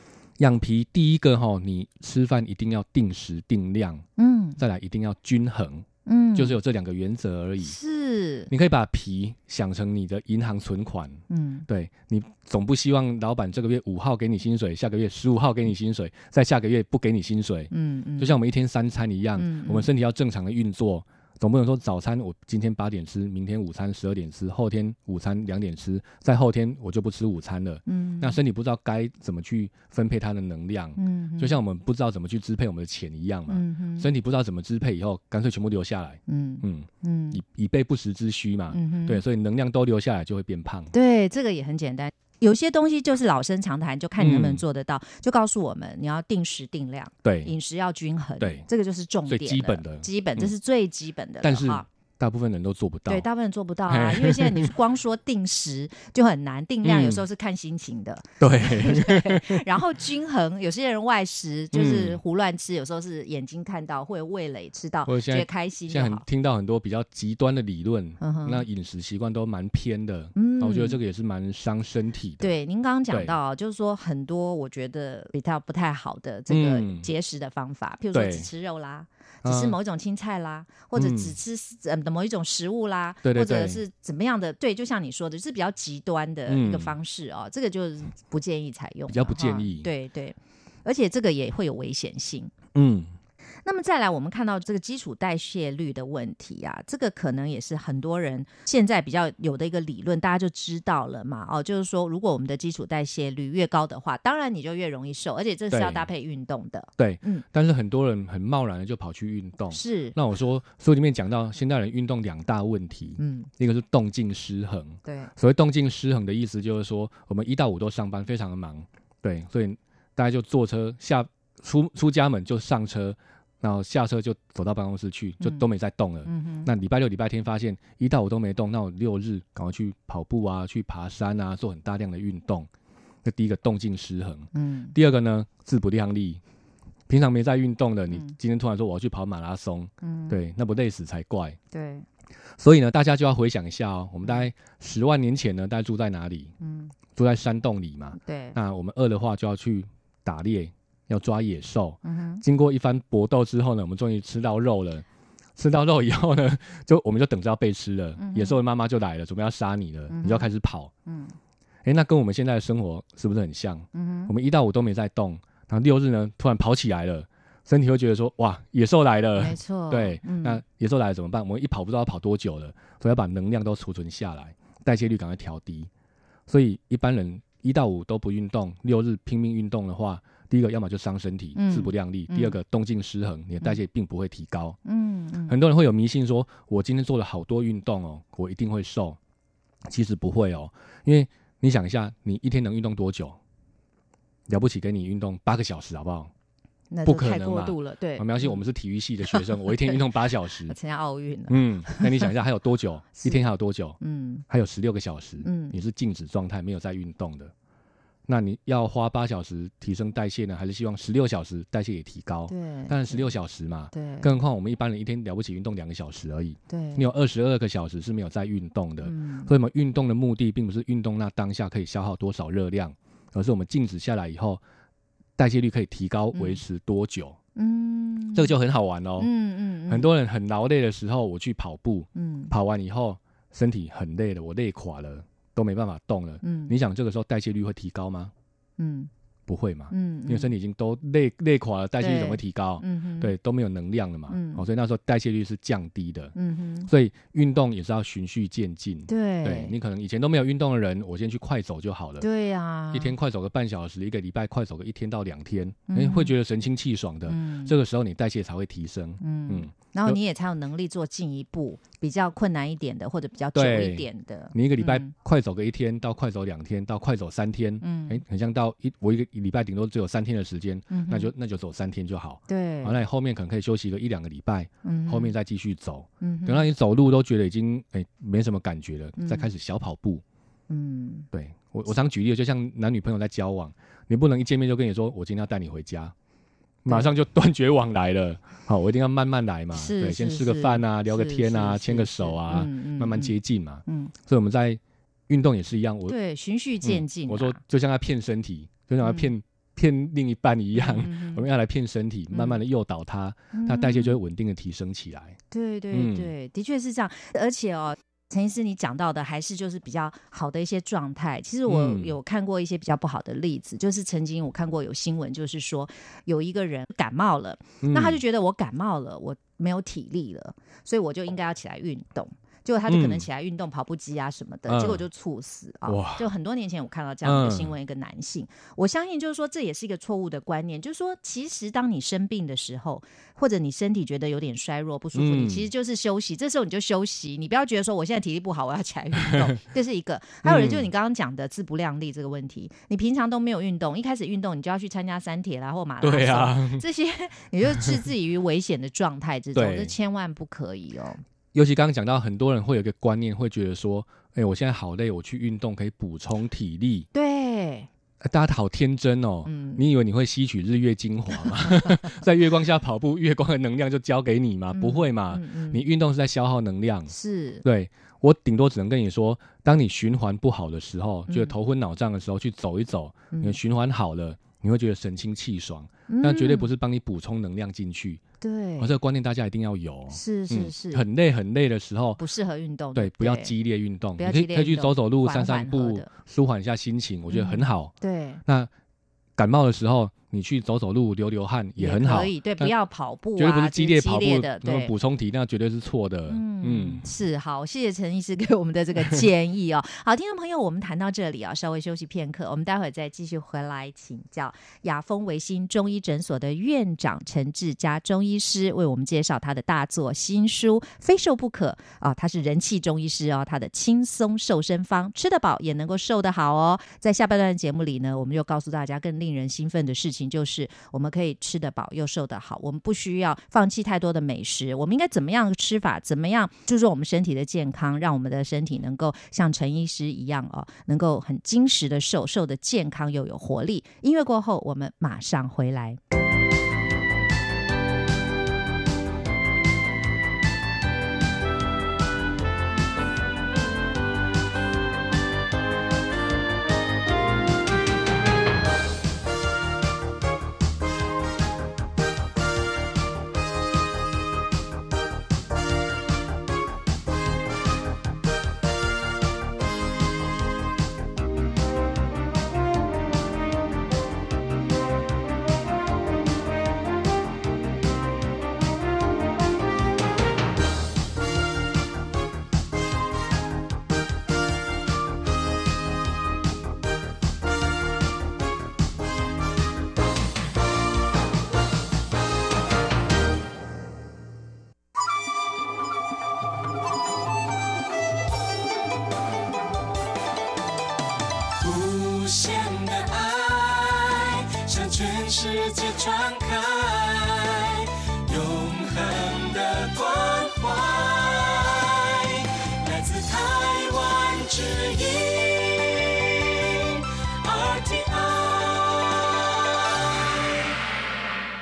养脾第一个哈，你吃饭一定要定时定量，嗯再来一定要均衡，嗯，就是有这两个原则而已。是你可以把脾想成你的银行存款，嗯对你总不希望老板这个月五号给你薪水，下个月十五号给你薪水，再下个月不给你薪水。嗯嗯，就像我们一天三餐一样，嗯嗯我们身体要正常的运作，总不能说早餐我今天八点吃，明天午餐十二点吃，后天午餐两点吃，再后天我就不吃午餐了。嗯，那身体不知道该怎么去分配它的能量，嗯，就像我们不知道怎么去支配我们的钱一样嘛。嗯哼身体不知道怎么支配以后，干脆全部留下来，嗯嗯，嗯以以备不时之需嘛。嗯哼对，所以能量都留下来就会变胖。对，这个也很简单。有些东西就是老生常谈，就看你能不能嗯做得到。就告诉我们，你要定时定量，对，饮食要均衡，对这个就是重最点最，基本的基本，嗯这是最基本的了。但是哈大部分人都做不到。对，大部分人做不到啊，因为现在你光说定时就很难，定量有时候是看心情的。对，然后均衡，有些人外食就是嗯胡乱吃，有时候是眼睛看到或者味蕾吃到，觉得开心就现在很。听到很多比较极端的理论，嗯那饮食习惯都蛮偏的。嗯那我觉得这个也是蛮伤身体的。对，您刚刚讲到，就是说很多我觉得比较不太好的这个嗯节食的方法，譬如说只吃肉啦，只吃啊某一种青菜啦，或者嗯。只吃呃某一种食物啦，对对对或者是怎么样的，对，就像你说的，是比较极端的一个嗯。方式哦，这个就是不建议采用的，比较不建议。对对，而且这个也会有危险性。嗯，那么再来，我们看到这个基础代谢率的问题啊，这个可能也是很多人现在比较有的一个理论，大家就知道了嘛。哦，就是说，如果我们的基础代谢率越高的话，当然你就越容易瘦，而且这是要搭配运动的。对。嗯但是很多人很贸然的就跑去运动。是，那我说书里面讲到，现代人运动两大问题，嗯，一个是动静失衡。对，所谓动静失衡的意思就是说，我们一到五都上班，非常的忙，对，所以大家就坐车下出出家门就上车，然后下车就走到办公室去，就嗯都没再动了。那礼拜六、礼拜天发现一到五都没动，那我六日赶快去跑步啊，去爬山啊，做很大量的运动。那第一个动静失衡，嗯第二个呢自不量力。平常没在运动的，你嗯今天突然说我要去跑马拉松，嗯，对，那不累死才怪。对，所以呢，大家就要回想一下哦，我们大概十万年前呢，大家住在哪里？嗯住在山洞里嘛。对，那我们饿的话就要去打猎，要抓野兽。嗯哼，经过一番搏斗之后呢，我们终于吃到肉了。吃到肉以后呢，就我们就等着要被吃了。嗯野兽的妈妈就来了，准备要杀你了，嗯你就要开始跑。嗯诶，那跟我们现在的生活是不是很像？嗯哼，我们一到五都没在动，然后六日呢突然跑起来了，身体会觉得说哇，野兽来了。没错，对，嗯那野兽来了怎么办？我们一跑不知道要跑多久了，所以要把能量都储存下来，代谢率赶快调低。所以一般人一到五都不运动，六日拼命运动的话，第一个要么就伤身体，嗯自不量力；嗯第二个动静失衡，你的代谢并不会提高。嗯嗯很多人会有迷信说，我今天做了好多运动哦，我一定会瘦。其实不会哦，因为你想一下，你一天能运动多久？了不起，给你运动八个小时，好不好？那不可能嘛过度了，对，没关系，我们是体育系的学生，我一天运动八小时参，加奥运了，嗯，那你想一下，还有多久？一天还有多久？嗯还有十六个小时，嗯你是静止状态，没有在运动的。那你要花八小时提升代谢呢，还是希望十六小时代谢也提高？对，当然十六小时嘛，对，更何况我们一般人一天了不起运动两个小时而已，对，你有二十二个小时是没有在运动的。嗯所以，我们运动的目的并不是运动那当下可以消耗多少热量，而是我们静止下来以后，代谢率可以提高，嗯维持多久？嗯，这个就很好玩哦。嗯嗯，嗯很多人很劳累的时候，我去跑步，嗯跑完以后身体很累了，我累垮了，都没办法动了。嗯你想这个时候代谢率会提高吗？嗯不会嘛，嗯，因为身体已经都累累垮了，代谢率怎么会提高？嗯哼对，都没有能量了嘛。嗯哦，所以那时候代谢率是降低的。嗯哼所以运动也是要循序渐进。对对你可能以前都没有运动的人，我先去快走就好了。对呀，一天快走个半小时，一个礼拜快走个一天到两天，嗯哎、会觉得神清气爽的。嗯这个时候你代谢才会提升。嗯嗯，然后你也才有能力做进一步比较困难一点的或者比较久一点的，你一个礼拜嗯快走个一天，到快走两天，到快走三天，嗯哎、很像到一我一个礼拜顶多只有三天的时间，嗯那就那就走三天就好。对。好，，那你后面可能可以休息个一两个礼拜，嗯后面再继续走。嗯等到你走路都觉得已经哎、没什么感觉了，嗯。再开始小跑步。嗯。对我我常举例，就像男女朋友在交往，你不能一见面就跟你说我今天要带你回家，马上就断绝往来了。好，我一定要慢慢来嘛，对，先吃个是。饭啊，聊个天啊，是牵个手啊，慢慢嗯。接近嘛。嗯。所以我们在运动也是一样，我对循序嗯渐进啊，我说就像在骗身体，就像他嗯骗骗另一半一样，嗯 我们要来骗身体，慢慢的诱导他，他代谢就会稳定的提升起来。对对嗯对，的确是这样。而且哦，陈医师你讲到的还是就是比较好的一些状态。其实我嗯有看过一些比较不好的例子，就是曾经我看过有新闻，就是说有一个人感冒了，那他就嗯觉得我感冒了，我。没有体力了，所以我就应该要起来运动。结果他就可能嗯。起来运动跑步机啊什么的，嗯。结果就猝死啊！就很多年前我看到这样的嗯新闻，一个男性，我相信就是说这也是一个错误的观念，就是说其实当你生病的时候，或者你身体觉得有点衰弱不舒服，你嗯其实就是休息，这时候你就休息，你不要觉得说我现在体力不好，我要起来运动，这是一个。还有人就是你刚刚讲的自不量力这个问题，你平常都没有运动，一开始运动你就要去参加三铁啦或马拉松，对啊，这些你就置自己于危险的状态之中，对。这千万不可以哦。尤其刚刚讲到，很多人会有一个观念，会觉得说，哎、我现在好累，我去运动可以补充体力。对，呃大家好天真哦，嗯你以为你会吸取日月精华吗？在月光下跑步，月光的能量就交给你吗？不会嘛，你运动是在消耗能量。是对我顶多只能跟你说，当你循环不好的时候，嗯觉得头昏脑胀的时候，去走一走，你循环好了，你会觉得神清气爽。嗯但绝对不是帮你补充能量进去。对哦，这，个观念大家一定要有哦。是是嗯是，很累很累的时候，不适合运动，对，不不要激烈运动，你可以可以去走走路、散散步，舒缓一下心情，我觉得很嗯好。对。那感冒的时候，你去走走路、流流汗也很好可，以，对，不要跑步啊，绝对不是激烈跑步的，对。补充体力，那绝对是错的。嗯嗯，是好，谢谢陈医师给我们的这个建议哦。好，听众朋友，我们谈到这里啊，稍微休息片刻，我们待会儿再继续回来请教雅风维新中医诊所的院长陈志佳中医师，为我们介绍他的大作新书《非瘦不可》啊，他是人气中医师哦，他的轻松瘦身方，吃得饱也能够瘦得好哦。在下半段节目里呢，我们就告诉大家更令人兴奋的事情，就是我们可以吃得饱又瘦得好，我们不需要放弃太多的美食，我们应该怎么样吃法，怎么样注重我们身体的健康，让我们的身体能够像陈医师一样哦，能够很精实的瘦，瘦的健康又有活力。音乐过后，我们马上回来。窗口